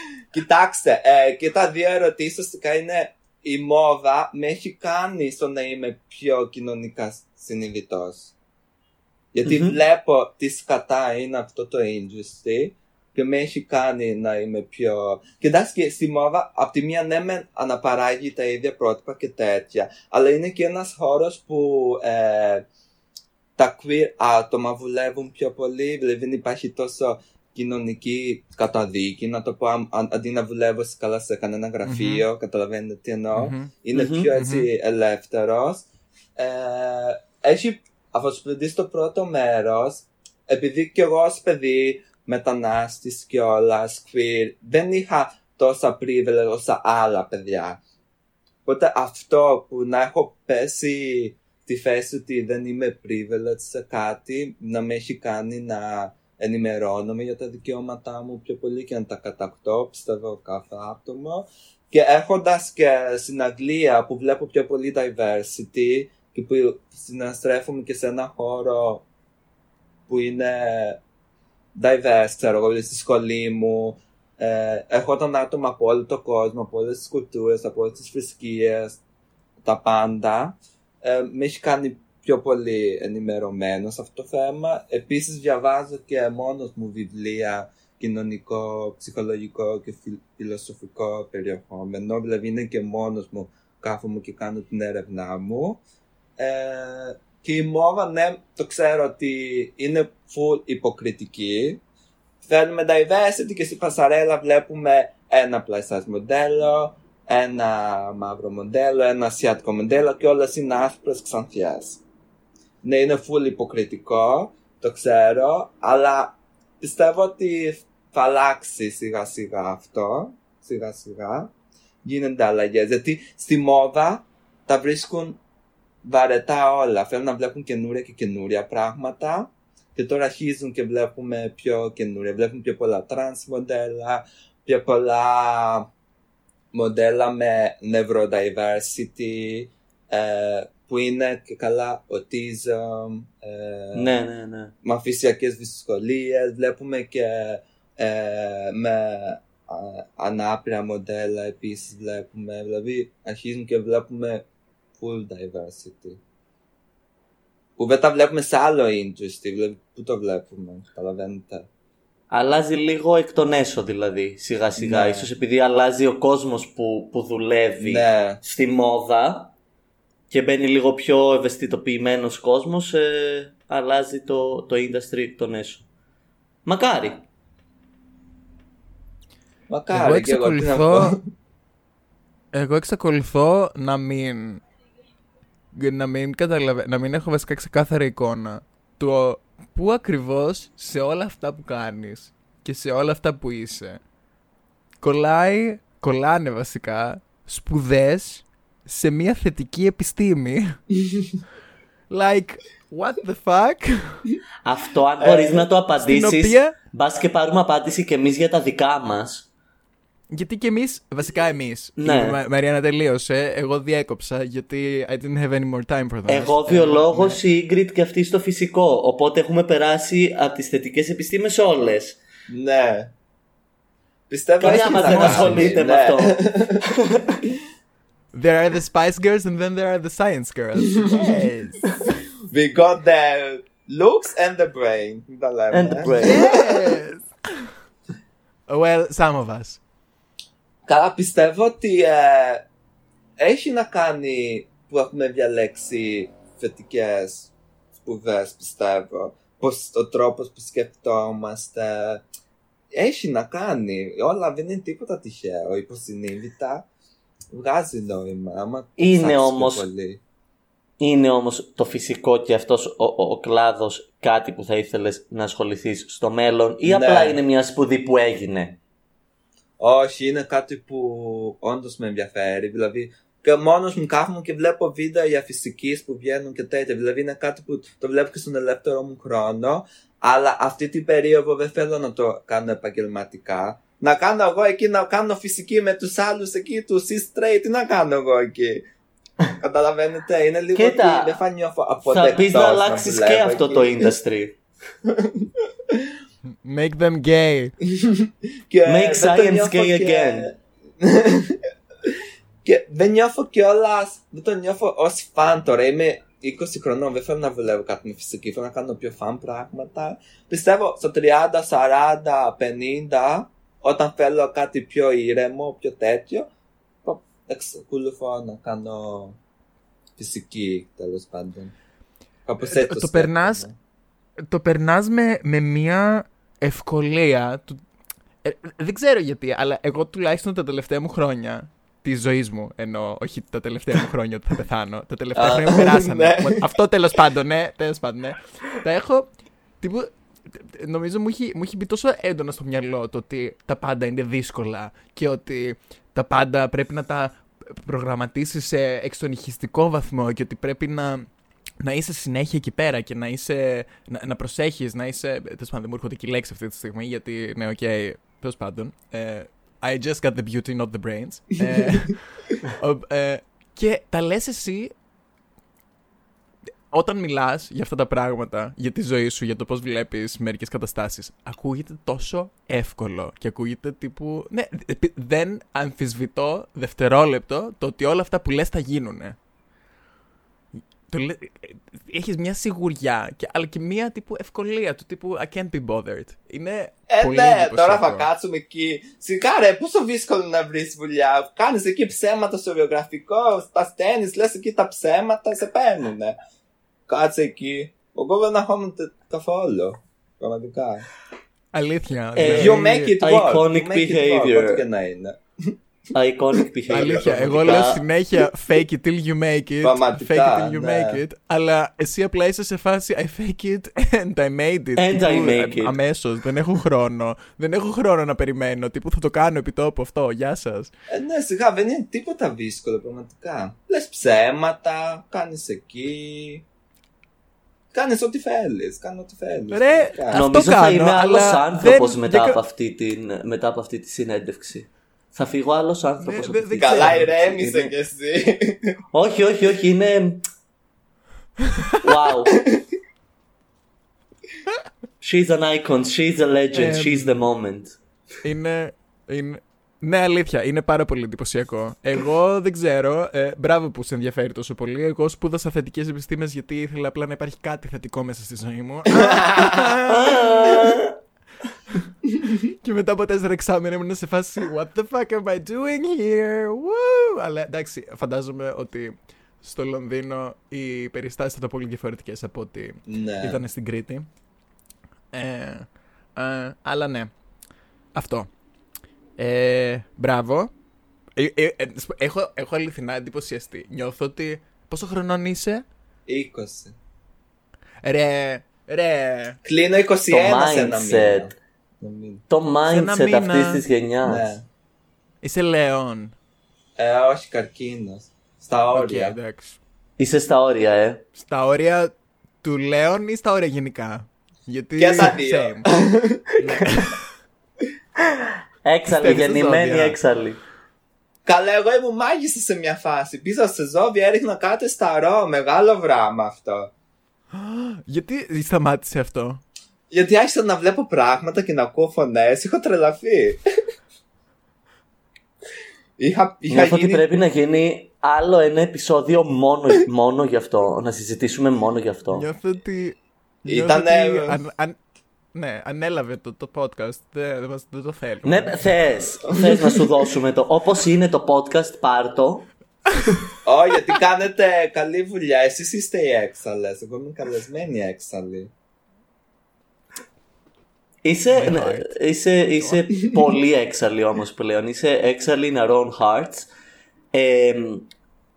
Κοιτάξτε, ε, και τα δύο ερωτήσεις ουσιαστικά είναι η μόδα με έχει κάνει στο να είμαι πιο κοινωνικά συνειδητός. Γιατί Μμμ. βλέπω τι σκατά είναι αυτό το industry και με έχει κάνει να είμαι πιο... Και εντάξει και στη μόδα, απ' τη μία ναι μεν αναπαράγει τα ίδια πρότυπα και τέτοια, αλλά είναι και ένας χώρος που ε, τα queer άτομα δουλεύουν πιο πολύ, δηλαδή δεν υπάρχει τόσο κοινωνική καταδίκη, να το πω, αν- αν- αντί να δουλεύω σε- καλά σε κανένα γραφείο, καταλαβαίνετε τι εννοώ, Μμμ. είναι Μμμ, πιο έτσι ελεύθερος. Ε, έχει αφοσπληθεί το πρώτο μέρος, επειδή κι εγώ ως παιδί μετανάστης κιόλας, queer, δεν είχα τόσα privilege όσα άλλα παιδιά. Οπότε αυτό που να έχω πέσει τη θέση ότι δεν είμαι privileged σε κάτι, να με έχει κάνει να ενημερώνομαι για τα δικαιώματά μου πιο πολύ και να τα κατακτώ, πιστεύω κάθε άτομο. Και έχοντας και στην Αγγλία που βλέπω πιο πολύ diversity και που συναστρέφομαι και σε ένα χώρο που είναι diverse, ξέρω εγώ, δηλαδή στη σχολή μου. Ε, έχω τον άτομα από όλο τον κόσμο, από όλες τις κουλτούρες, από όλες τις θρησκείες, τα πάντα. Ε, με έχει κάνει πιο πολύ ενημερωμένο σε αυτό το θέμα. Επίσης διαβάζω και μόνος μου βιβλία κοινωνικό, ψυχολογικό και φιλ- φιλοσοφικό περιεχόμενο. Δηλαδή είναι και μόνος μου κάθομαι και κάνω την έρευνά μου. Ε, και η μόδα, ναι, το ξέρω ότι είναι full υποκριτική. Θέλουμε diversity και στη πασαρέλα βλέπουμε ένα plus size μοντέλο, ένα μαύρο μοντέλο, ένα ασιατικό μοντέλο και όλες είναι άσπρες ξανθιές. Ναι, είναι full υποκριτικό, το ξέρω, αλλά πιστεύω ότι θα αλλάξει σιγά σιγά αυτό, σιγά σιγά. Γίνονται αλλαγές, γιατί στη μόδα τα βρίσκουν βαρετά όλα. Θέλουν να βλέπουν καινούρια και καινούρια πράγματα. Και τώρα αρχίζουν και βλέπουμε πιο καινούρια. Βλέπουν πιο πολλά trans μοντέλα, πιο πολλά μοντέλα με neurodiversity, ε, που είναι και καλά autism, ε, Ναι, ναι, ναι. μαθησιακές δυσκολίες. Βλέπουμε και ε, με α, ανάπηρα μοντέλα επίσης βλέπουμε. Δηλαδή αρχίζουν και βλέπουμε full diversity. Που δεν τα βλέπουμε σε άλλο industry, δηλαδή πού το βλέπουμε, καταλαβαίνετε. Αλλάζει λίγο εκ των έσω δηλαδή, σιγά σιγά. Ναι. Ίσως επειδή αλλάζει ο κόσμος που, που δουλεύει Ναι, στη μόδα και μπαίνει λίγο πιο ευαισθητοποιημένος κόσμος, ε, αλλάζει το, το industry εκ των έσω. Μακάρι. μακάρι Εγώ και εγώ τι να εξακολουθώ, πω. εγώ εξακολουθώ να μην, να μην καταλαβα... να μην έχω βασικά ξεκάθαρη εικόνα το πού ακριβώς σε όλα αυτά που κάνεις και σε όλα αυτά που είσαι κολλάει, κολλάνε βασικά σπουδές σε μια θετική επιστήμη. like, what the fuck? Αυτό αν μπορείς να το απαντήσεις, οποία- μπας και πάρουμε απάντηση και εμείς για τα δικά μας. Γιατί και εμείς, βασικά εμείς, Ναι. η Μα- Μαριάννα τελείωσε, εγώ διέκοψα γιατί I didn't have any more time for that. Εγώ βιολόγος, η Ingrid και αυτή στο φυσικό. Οπότε έχουμε περάσει από τις θετικές επιστήμες όλες. Ναι. Πιστεύω Κανένα έχεις μας να δεν κάνει, ασχολείται με ναι. αυτό. There are the Spice Girls and then there are the Science Girls. yes. We got the looks and the brain. Τα λέμε. And the brain. yes. well, some of us. Καλά, πιστεύω ότι ε, έχει να κάνει που έχουμε διαλέξει θετικέ σπουδές, πιστεύω. Πως ο τρόπος που σκεφτόμαστε έχει να κάνει. Όλα δεν είναι τίποτα τυχαίο. Υποσυνείδητα βγάζει νόημα. Άμα Είναι ψάξεις πιο όμως- πολύ. Είναι όμως το φυσικό και αυτός ο, ο, ο κλάδος κάτι που θα ήθελες να ασχοληθείς στο μέλλον ή Ναι. απλά είναι μια σπουδή που έγινε; Όχι, είναι κάτι που όντως με ενδιαφέρει. Δηλαδή, και μόνος μου κάθομαι και βλέπω βίντεο για φυσικής που βγαίνουν και τέτοια. Δηλαδή, είναι κάτι που το βλέπω και στον ελεύθερο μου χρόνο. Αλλά αυτή την περίοδο δεν θέλω να το κάνω επαγγελματικά. Να κάνω εγώ εκεί, να κάνω φυσική με τους άλλους εκεί, τους C-Straight, τι να κάνω εγώ εκεί. Καταλαβαίνετε, είναι λίγο Κοίτα, ότι δεν θα νιώθω αποδεκτός θα πεις να αλλάξεις και δουλεύω αυτό εκεί. το industry. Make them gay. Και Make δεν το science νιώθω gay και- again. και δεν νιώθω κιόλας. Δεν το νιώθω ως φαν τώρα. Είμαι 20 χρονών. Δεν θέλω να δουλεύω κάτι με φυσική. Θέλω να κάνω πιο φαν πράγματα. Πιστεύω στο 30, 40, 50, όταν θέλω κάτι πιο ήρεμο, πιο τέτοιο, θα εξακολουθώ να κάνω φυσική τέλος πάντων. Κάπως Ε, το- το περνάς- το περνάς με, με μια ευκολία. Του... Ε, δεν ξέρω γιατί, αλλά εγώ τουλάχιστον τα τελευταία μου χρόνια της ζωής μου, ενώ όχι τα τελευταία μου χρόνια ότι θα πεθάνω. Τα τελευταία Α, χρόνια μου περάσανε. ναι. Μα- Αυτό τέλος πάντων, ναι. Τέλος πάντων, ναι. Τα έχω. Τύπου, νομίζω μου έχει, μου έχει μπει τόσο έντονα στο μυαλό το ότι τα πάντα είναι δύσκολα και ότι τα πάντα πρέπει να τα προγραμματίσεις σε εξονυχιστικό βαθμό και ότι πρέπει να, να είσαι συνέχεια εκεί πέρα και να είσαι. να, να προσέχεις, να είσαι. Τέλος πάντων, δεν μου έρχονται και οι λέξεις αυτή τη στιγμή, γιατί ναι, οκ, τέλος πάντων. Ε, I just got the beauty, not the brains. ε, ο- ε, και τα λες εσύ όταν μιλάς για αυτά τα πράγματα, για τη ζωή σου, για το πώς βλέπεις μερικές καταστάσεις, ακούγεται τόσο εύκολο και ακούγεται τύπου... Ναι, επί- δεν αμφισβητώ δευτερόλεπτο το ότι όλα αυτά που λες θα γίνουνε. Το λέ- Έχεις μια σιγουριά, και, αλλά και μια τύπου ευκολία του τύπου I can't be bothered. Είναι Ε, πολύ ναι, τώρα εντυπωσιακό. θα κάτσουμε εκεί. Σιγά ρε, πόσο δύσκολο να βρεις δουλειά. Κάνεις εκεί ψέματα στο βιογραφικό, στα στέλνει, λες εκεί τα ψέματα, σε παίρνουνε. Κάτσε εκεί. Εγώ δεν αγχώνονται καθόλου. Πραγματικά. Αλήθεια. Ε, δηλαδή- You make it work. iconic You make it work, behavior. Ό,τι και να είναι. Iconic behavior. Αλήθεια, εγώ πραγματικά. λέω συνέχεια fake it till you make it. Πραγματικά, fake it till you ναι. make it. Αλλά εσύ απλά είσαι σε φάση I fake it and I made it. And I Τύπου, make it. Αμέσως, δεν έχω χρόνο. δεν έχω χρόνο να περιμένω. Τύπου θα το κάνω επί τόπου αυτό. Γεια σας. Ε, ναι, σιγά, δεν είναι τίποτα δύσκολο πραγματικά. Λες ψέματα, κάνεις εκεί. Κάνει ό,τι θέλεις. Κάνει ό,τι θέλεις. Ρε, αυτό Νομίζω θα κάνω, είμαι άλλος αλλά άνθρωπος δεν- μετά, δεν- από αυτή την, μετά από αυτή τη συνέντευξη. Θα φύγω άλλος άνθρωπος. Ναι, από δεν- αυτή τη δεν Καλά, ξέρω. ηρέμησε Είναι- κι εσύ. Όχι, όχι, όχι, είναι. Wow. She's an icon, she's a legend, Ε, she's the moment. είναι, είναι... Ναι, αλήθεια, είναι πάρα πολύ εντυπωσιακό. Εγώ δεν ξέρω. Ε, μπράβο που σε ενδιαφέρει τόσο πολύ. Εγώ σπούδασα θετικές επιστήμες γιατί ήθελα απλά να υπάρχει κάτι θετικό μέσα στη ζωή μου. Και μετά από τέσσερα εξάμεινα ήμουν σε φάση What the fuck am I doing here? Woo! Αλλά εντάξει, φαντάζομαι ότι στο Λονδίνο οι περιστάσεις θα ήταν πολύ διαφορετικές από ότι ναι. ήταν στην Κρήτη. Ε, ε, αλλά ναι. Αυτό. Ε, μπράβο. Ε, ε, ε, έχω, έχω αληθινά εντυπωσιαστεί. Νιώθω ότι. Πόσο χρονών είσαι, 20. Ρε, Ρε. Κλείνω 21 Το σε ένα mindset. μήνα. Νομίζω. Το ένα mindset μήνα- αυτής της γενιάς. Ναι. Είσαι Λέων. Ε, όχι καρκίνος. Στα Οκ, όρια. εντάξει. Είσαι στα όρια, ε. Στα όρια του Λέων ή στα όρια γενικά; Γιατί. Και τα δύο. same. Έξαλλη, Πιστεύεις στα γεννημένη ζώδια. έξαλλη. Καλά, εγώ ήμουν μάγισσα σε μια φάση. Πίσω σε ζώδια έριχνα κάτι σταρό. Μεγάλο βράμα αυτό. Γιατί σταμάτησε αυτό; Γιατί άρχισα να βλέπω πράγματα και να ακούω φωνές. Είχα τρελαθεί. είχα, είχα Νιώθω ότι γίνει... πρέπει να γίνει άλλο ένα επεισόδιο μόνο, μόνο γι' αυτό. Να συζητήσουμε μόνο γι' αυτό. Νιώθω ότι. Ήτανε- νιώθω ότι αν- αν- ναι, ανέλαβε το, το podcast. Δεν, δεν, μας- δεν το θέλουμε. Ναι, θες, θες να σου δώσουμε το. Όπως είναι το podcast, πάρτο. Ω, γιατί κάνετε καλή δουλειά. Εσείς είστε οι έξαλλες. Εγώ είμαι καλεσμένη έξαλλη. Είσαι, My ναι, heart. είσαι, είσαι πολύ έξαλλη όμως πλέον. Είσαι έξαλλη in our own hearts. Ε,